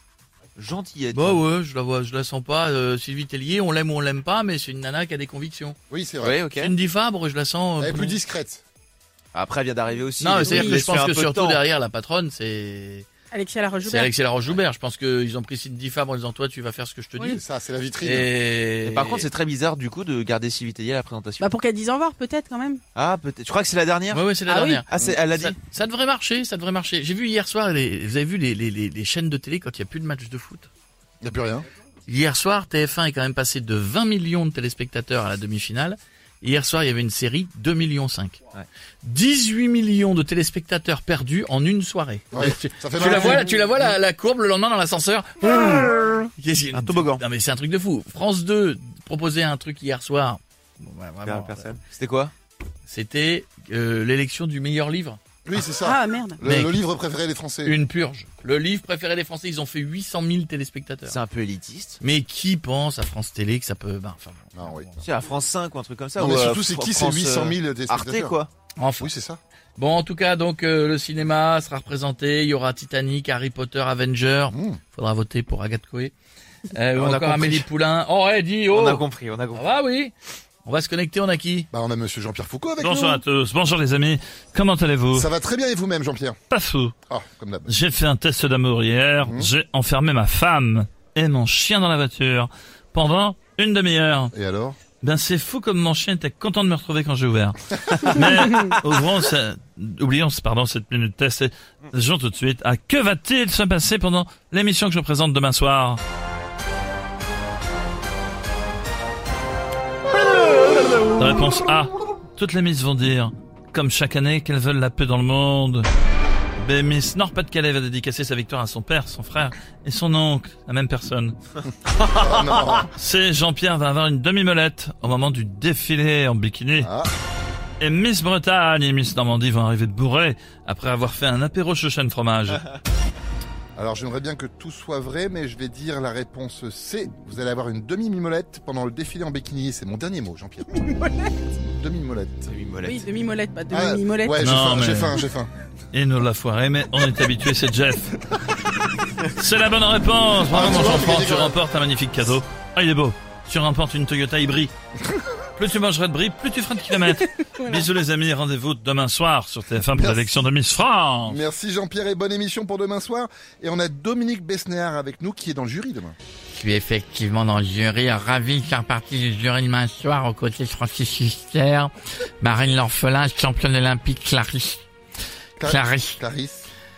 Gentillette. Bah ouais, je la vois, je la sens pas. euh, Sylvie Tellier, on l'aime ou on l'aime pas, mais c'est une nana qui a des convictions. Oui, c'est Ouais, vrai. ok. Cindy Fabre, je la sens. euh, Elle est plus non, discrète. Après, elle vient d'arriver aussi. mais Oui, c'est-à-dire que il je se fait pense un que peu de surtout temps. derrière la patronne, c'est Alexia c'est Laroche-Joubert. Alex Laroche-Joubert. Je pense qu'ils ont pris Cindy Fabre en disant toi, tu vas faire ce que je te C'est dis. Ça, c'est la vitrine. Et... Mais Par contre, c'est très bizarre du coup de garder si vite à la présentation. Bah pour qu'elle dise au revoir peut-être quand même. Ah, peut-être. Tu crois que c'est la dernière Ouais, ouais, c'est la Ah oui. dernière. Ah, c'est- elle l'a dit. Ça, ça devrait marcher, ça devrait marcher. J'ai vu hier soir, les, vous avez vu les, les, les, les chaînes de télé quand il n'y a plus de match de foot Il a plus rien. Hier soir, TF1 est quand même passé de 20 millions de téléspectateurs à la demi-finale. Hier soir, il y avait une série 2 millions 5. Ouais. 18 millions de téléspectateurs perdus en une soirée. Ouais, Tu, ça fait tu mal. la vois, là, tu la vois la, la courbe le lendemain dans l'ascenseur. Mmh. Qu'est-ce qu'il y a Un toboggan. Non mais c'est un truc de fou. France 2 proposait un truc hier soir. Bon, bah, vraiment, Personne. Personne. C'était quoi C'était euh, l'élection du meilleur livre. Oui, c'est ça. Ah merde. Le, mec. le livre préféré des Français. Une purge. Le livre préféré des Français, ils ont fait 800 000 téléspectateurs. C'est un peu élitiste. Mais qui pense à France Télé que ça peut... ben, enfin, bon. Non, Ah, oui. C'est à France 5 ou un truc comme ça. Non, mais ou, euh, surtout, c'est qui ces France, 800 euh, 000 des Arte quoi. Enfin. Oui, c'est ça. Bon, en tout cas, donc euh, le cinéma sera représenté. Il y aura Titanic, Harry Potter, Avenger. Mmh. Faudra voter pour Agathe Coé. Euh, ou On a encore compris. Amélie Poulain. Oh, eh, dis, oh. On a compris, on a Ah compris. bah oui. On va se connecter. On a qui Bah, on a monsieur Jean-Pierre Foucault avec Bonsoir à tous, bonjour les amis, comment nous. allez-vous Ça va très bien et vous-même, Jean-Pierre Pas fou, Ah, comme d'hab. j'ai fait un test d'amour hier, Mmh. Mhm. j'ai enfermé ma femme et mon chien dans la voiture pendant une demi-heure. Et alors Ben c'est fou comme mon chien était content de me retrouver quand j'ai ouvert. Mais ouvrons ce- oublions ce- pardon, cette minute test et disons tout de suite à que va-t-il se passer pendant l'émission que je présente demain soir Réponse A. Toutes les Miss vont dire, comme chaque année, qu'elles veulent la paix dans le monde. B. Miss Nord-Pas-de-Calais va dédicacer sa victoire à son père, son frère et son oncle, la même personne. Ah, non. C. Jean-Pierre va avoir une demi-molette au moment du défilé en bikini. Ah. Et Miss Bretagne et Miss Normandie vont arriver de bourrées après avoir fait un apéro chouchen fromage. Alors, j'aimerais bien que tout soit vrai, mais je vais dire la réponse C. Vous allez avoir une demi-mimolette pendant le défilé en bikini. C'est mon dernier mot, Jean-Pierre. Demi-molette. C'est une molette. Oui, demi-molette, pas Ah, demi-molette. ouais, j'ai Non, faim, mais- j'ai faim, j'ai faim. Et nous l'a foiré, mais on est habitué, c'est Jeff. C'est la bonne réponse. Bravo, Ah, mon tu vois, enfant, tu tu gagnes. remportes un magnifique cadeau. Ah, il est beau. Tu remportes une Toyota Hybrid. Plus tu mangeras de brie, plus tu feras de kilomètres. Bisous les amis, rendez-vous demain soir sur TF1 pour Merci. l'élection de Miss France. Merci Jean-Pierre et bonne émission pour demain soir. Et on a Dominique Besnéard avec nous qui est dans le jury demain. Je suis effectivement dans le jury, ravi de faire partie du jury demain soir aux côtés de Francis Huster, Marine L'Orphelin, championne olympique Clarisse. Clar- Clarisse. Clarisse.